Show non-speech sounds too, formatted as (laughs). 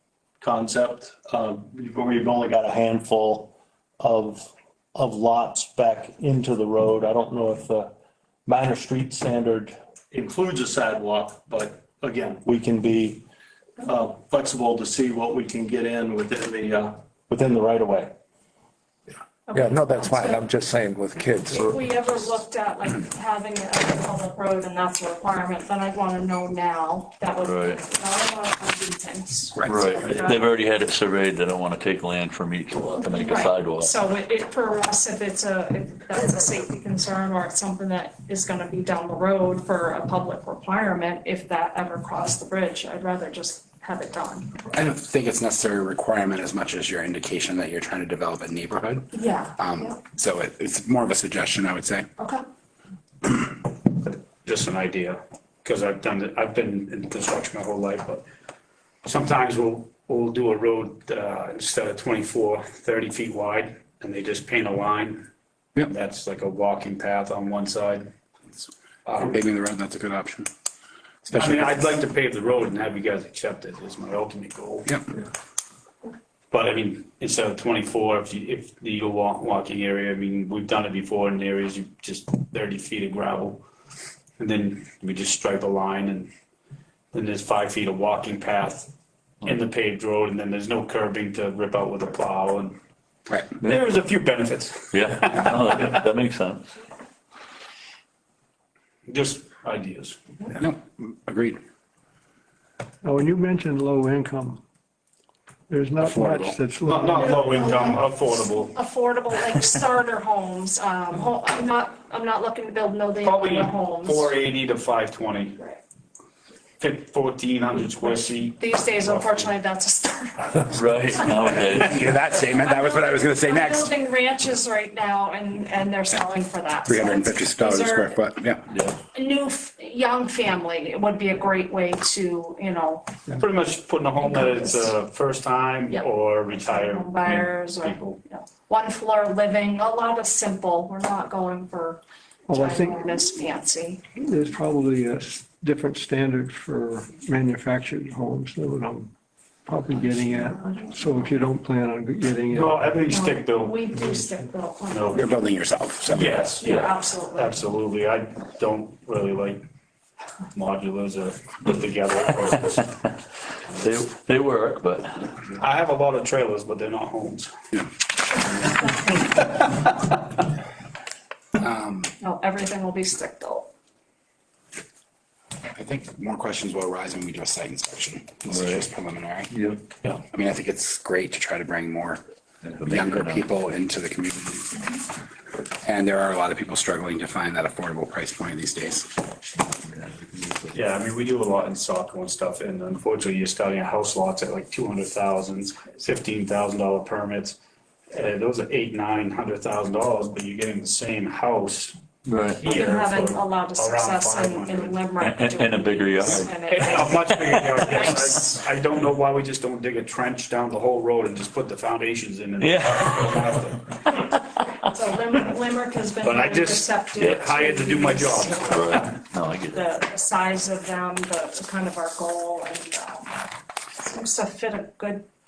concept, um, where you've only got a handful of, of lots back into the road. I don't know if the minor street standard includes a sidewalk, but again, we can be uh, flexible to see what we can get in within the, uh, within the right of way. Yeah, no, that's fine. I'm just saying with kids. If we ever looked at like having it as a public road and that's a requirement, then I'd wanna know now. That would. Right. I don't wanna do things. Right, they've already had it surveyed, they don't want to take land from each lot to make a Right. sidewalk. So it, it, for us, if it's a, if that's a safety concern or it's something that is gonna be down the road for a public requirement, if that ever crossed the bridge, I'd rather just have it done. I don't think it's necessarily a requirement as much as your indication that you're trying to develop a neighborhood. Yeah. Um, so it, it's more of a suggestion, I would say. Okay. just an idea, because I've done, it- I've been in construction my whole life, but sometimes we'll, we'll do a road, uh, instead of 24, 30 feet wide, and they just paint a line. Yep. That's like a walking path on one side. Um, Paving the road, that's a good option. I Especially, mean, I'd like to pave the road and have you guys accept it, is my ultimate goal. yep, But I mean, instead of 24, if you, if the walk, walking area, I mean, we've done it before in areas, you just 30 feet of gravel. And then we just stripe a line and then there's five feet of walking path in the paved road and then there's no curbing to rip out with a plow and right. there's a few benefits, Yeah, no, that that makes sense. just ideas. No, agreed. Now, when you mentioned low income, there's not Affordable. much that's. Not, not low income, affordable. Affordable, like starter homes, um, ho- I'm not, I'm not looking to build no damn Probably homes. 480 to 520, Right. fif- 1400 square feet. These days, unfortunately, that's a starter. Right, nowadays, Yeah, that statement, that was what I was gonna say I'm next. building ranches right now and, and they're selling for that. Three hundred and fifty dollars a square foot, yeah. yeah. A new, f- young family would be a great way to, you know, Pretty much putting a home that it's a first time Yep. or retired. home buyers or, people. you know, one floor living, a lot of simple. We're not going for Well, I think ginormous fancy. there's probably a s- different standard for manufactured homes than what I'm probably getting at. So if you don't plan on getting it, No, I think stick built. We do stick built homes. No, You're building yourself, so. yes, Yeah, yeah, absolutely. absolutely. I don't really like modulars or put together. (laughs) They, they work, but I have a lot of trailers, but they're not homes. No, everything will be stick built. I think more questions will arise when we do a site inspection. This is just preliminary. yeah. Yeah. I mean, I think it's great to try to bring more younger people into the community. And there are a lot of people struggling to find that affordable price point these days. Yeah, I mean, we do a lot in soccer and stuff, and unfortunately, you're starting at house lots at like two hundred thousand, fifteen thousand dollar permits. And those are eight, nine hundred thousand dollars, but you're getting the same house Right. here. We've been having for a lot of around success in, 500. in Limerick. And- and a bigger yard. And (laughs) it- Yeah, a much (laughs) bigger yard, yes. I I don't know why we just don't dig a trench down the whole road and just put the foundations in. and- Yeah. So Lim- Limerick has been But I very just receptive. get hired to do my job. Right, no, I get it. The the size of them, the the kind of our goal and um, seems to fit a good